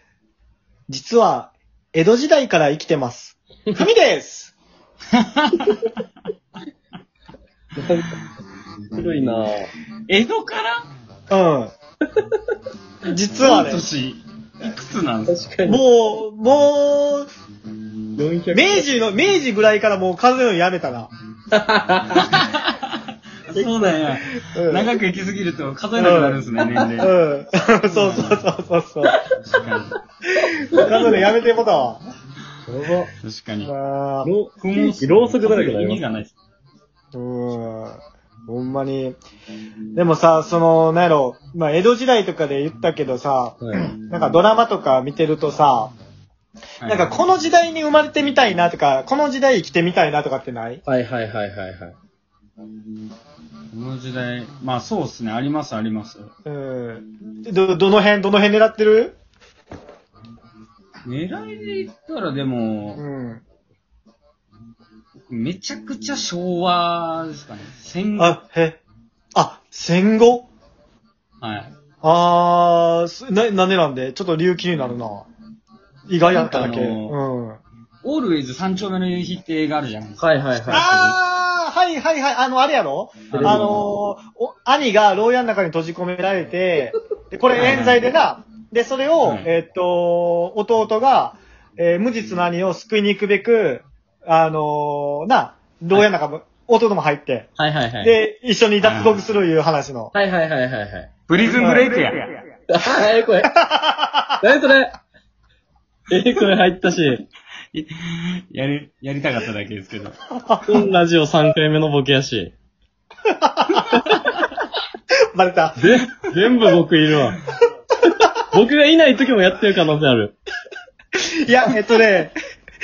実は、江戸時代から生き てます。ふみです古いなぁ。江戸からうん。実はね、年、いくつなんですか確かに。もう、もう、 400明治の、明治ぐらいからもう数えるのやめたな。そうなんや。うん。長く生きすぎると数えなくなるんですね、年齢。うん。 そうそうそうそうそう。確か数えるのやめてもうたわ。やに。確かに。まあば。ろ不毛すろうそくだらけだ意よ味。がないです。うーん。ほんまに。でもさ、その、なんやろ、まあ、江戸時代とかで言ったけどさ、はい。なんかドラマとか見てるとさ、はいなんかこの時代に生まれてみたいなとか、この時代生きてみたいなとかってないはいはいはいはいはい。この時代、まあそうですね、ありますあります。うん。ど、どの辺、どの辺狙ってる狙いで言ったらでうも、ん。めちゃくちゃ昭和ですかね。戦後。あ、へ。あ、戦後はい。あーす、な、なんでなんでちょっと隆起になるな。意外やっただけ。なんうかあのん。オールウェイズ三丁目の夕日って映画あるじゃないですか。はいはいはあー、はいはいはい、あの、あれやろあテレのビのーお、兄が牢屋の中に閉じ込められ て、でこれ冤罪でな、で、それを、はいえーっと、弟が、えー無実の兄を救いに行くべく、あのーな、牢屋の中も、弟も入って、い。はいはいはい。で、一緒に脱獄するいう話の。はいはいはいはいはい。プリズンブレイクや。あえ、これ。何それえ、これ入ったし、やり、やりたかっただけですけど。うんラジオ3回目のボケやし。バレた。で、全部僕いるわ。僕がいない時もやってる可能性ある。いや、えっとね、